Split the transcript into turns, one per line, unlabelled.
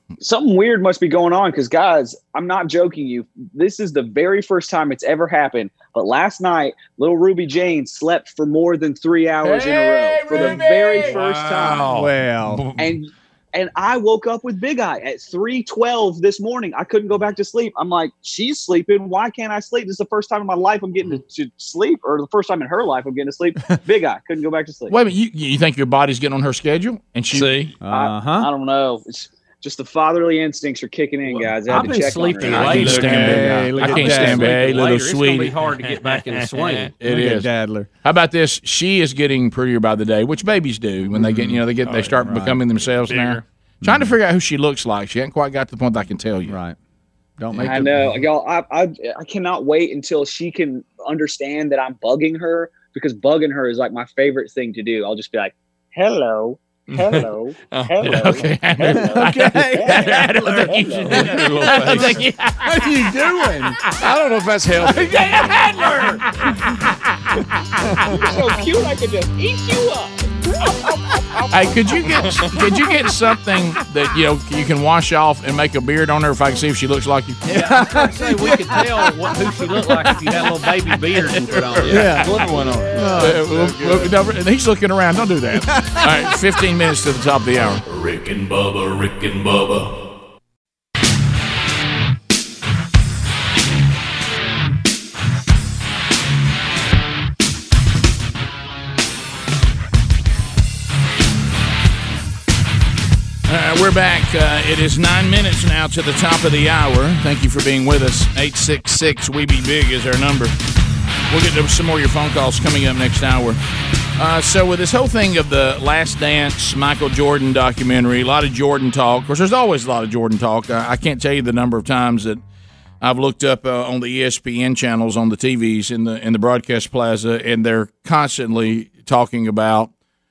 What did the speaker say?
something weird must be going on because guys, I'm not joking you. This is the very first time it's ever happened. But last night, little Ruby Jane slept for more than three hours in a row for the very first time.
Wow.
Well,
And and I woke up with Big Eye at 3:12 this morning. I couldn't go back to sleep. I'm like, she's sleeping. Why can't I sleep? This is the first time in my life I'm getting to, to sleep, or the first time in her life I'm getting to sleep. Big Eye couldn't go back to sleep.
Wait a minute. You, you think your body's getting on her schedule? And she.
See,
uh
I
huh.
don't know. It's just the fatherly instincts are kicking in, guys. I had
I've been sleeping
on.
I can't stand Big Eye.
Hey,
I can't stand Big Eye,
Sleeping
little
later, It's gonna be hard to get back in the swing.
It
Look
is.
Dadler.
How about this? She is getting prettier by the day, which babies do when they get, you know, they get, they mm. start becoming themselves now.
Bigger.
Trying to mm. figure out who she looks like. She hasn't quite got to the point that I can tell you.
Right. Don't make.
I
the-
know, y'all. I, I I cannot wait until she can understand that I'm bugging her because bugging her is like my favorite thing to do. I'll just be like, "Hello, hello,
Oh,
hello."
Okay.
hello,
Okay.
I don't think you should do that. I don't
face.
think you-
What are you doing?
I don't know if that's healthy.
You're so cute, I could just eat you up.
Hey, could you get could you get something that you know you can wash off and make a beard on her if I can see if she looks like you?
Yeah, I was say we could tell what, who she looked like if you had a little baby beard and put on.
Yeah.
Flip one on.
Uh, well, well, no, he's looking around. Don't do that. All right, 15 minutes to the top of the hour.
Rick and Bubba, Rick and Bubba.
We're back. Uh, it is nine minutes now to the top of the hour. Thank you for being with us. 866 We Be Big is our number. We'll get to some more of your phone calls coming up next hour. Uh, so, with this whole thing of the Last Dance Michael Jordan documentary, a lot of Jordan talk. Of course, there's always a lot of Jordan talk. I, I can't tell you the number of times that I've looked up uh, on the ESPN channels on the TVs in the in the broadcast plaza, and they're constantly talking about.